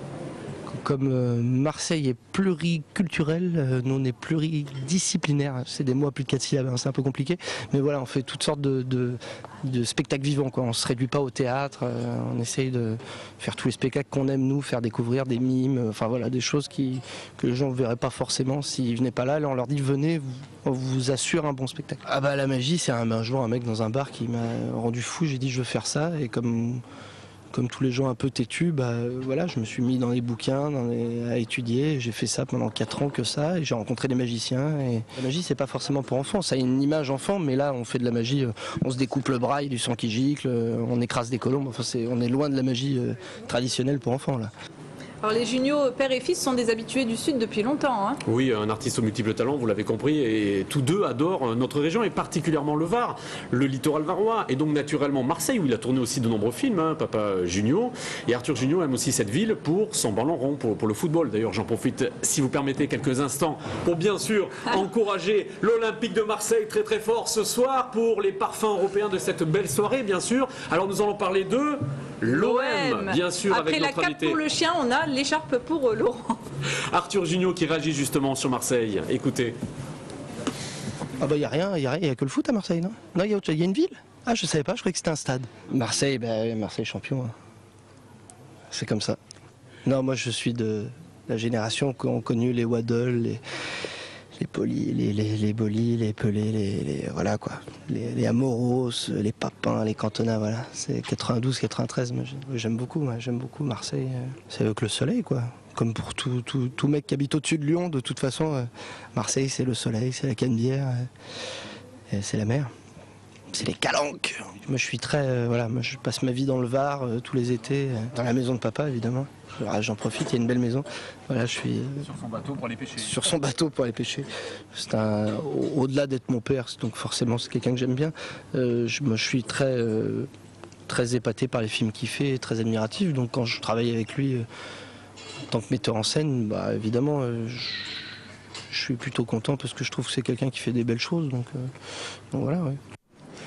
comme euh, Marseille est pluriculturel, euh, nous on est pluridisciplinaire. C'est des mots à plus de 4 syllabes, hein, c'est un peu compliqué. Mais voilà, on fait toutes sortes de, spectacles vivants. Quoi. On ne se réduit pas au théâtre, euh, on essaye de faire tous les spectacles qu'on aime, nous, faire découvrir des mimes, enfin voilà, des choses que les gens ne verraient pas forcément s'ils venaient pas là. Là, on leur dit venez, on vous assure un bon spectacle. Ah bah la magie, c'est un, un jour un mec dans un bar qui m'a rendu fou, j'ai dit je veux faire ça, et comme comme tous les gens un peu têtus, bah, voilà, je me suis mis dans les bouquins, à étudier. J'ai fait ça pendant 4 ans que ça, et j'ai rencontré des magiciens. La magie, c'est pas forcément pour enfants. Ça a une image enfant, mais là, on fait de la magie. Euh, on se découpe le bras, il y a du sang qui gicle, euh, on écrase des colombes. Enfin, on est loin de la magie euh, traditionnelle pour enfants là. Alors les Junio, père et fils, sont des habitués du Sud depuis longtemps. Hein. oui, un artiste aux multiples talents, vous l'avez compris, et tous deux adorent notre région, et particulièrement le Var, le littoral varois, et donc naturellement Marseille, où il a tourné aussi de nombreux films, hein, Papa Junio. Et Arthur Junio aime aussi cette ville pour son ballon rond, pour, pour le football. D'ailleurs, j'en profite, si vous permettez, quelques instants pour bien sûr encourager l'Olympique de Marseille très très fort ce soir pour les parfums européens de cette belle soirée, bien sûr. Alors nous allons parler de l'OM, bien sûr, Après avec la cape pour le chien, on a l'écharpe pour euh, Laurent. Arthur Junio qui réagit justement sur Marseille. Écoutez. Ah bah il n'y a rien, il n'y a, a, que le foot à Marseille, non? Non, il y, a une ville? Ah je savais pas, je croyais que c'était un stade. Marseille, ben Marseille champion. Hein. C'est comme ça. Non, moi je suis de la génération qui ont connu les Waddle, les, les polis, les, les, les bolis, les pelés, les, voilà quoi, les, amoros, les papins, les cantona, voilà. C'est 92, 93. J'aime beaucoup, j'aime beaucoup Marseille. Euh, c'est avec le soleil quoi. Comme pour tout, tout, mec qui habite au-dessus de Lyon, de toute façon, euh, Marseille c'est le soleil, c'est la canebière, euh, c'est la mer c'est les calanques. Moi, je suis très, voilà, moi, je passe ma vie dans le Var tous les étés, dans la maison de papa, évidemment. Ah, j'en profite, il y a une belle maison. Voilà, je suis sur son bateau pour aller pêcher. Sur son bateau pour aller pêcher. C'est un au-delà d'être mon père, donc forcément c'est quelqu'un que j'aime bien. Euh, je, je suis très euh, très épaté par les films qu'il fait, très admiratif. Donc quand je travaille avec lui euh, en tant que metteur en scène, bah évidemment. Je, suis plutôt content parce que je trouve que c'est quelqu'un qui fait des belles choses. Donc, donc voilà, ouais.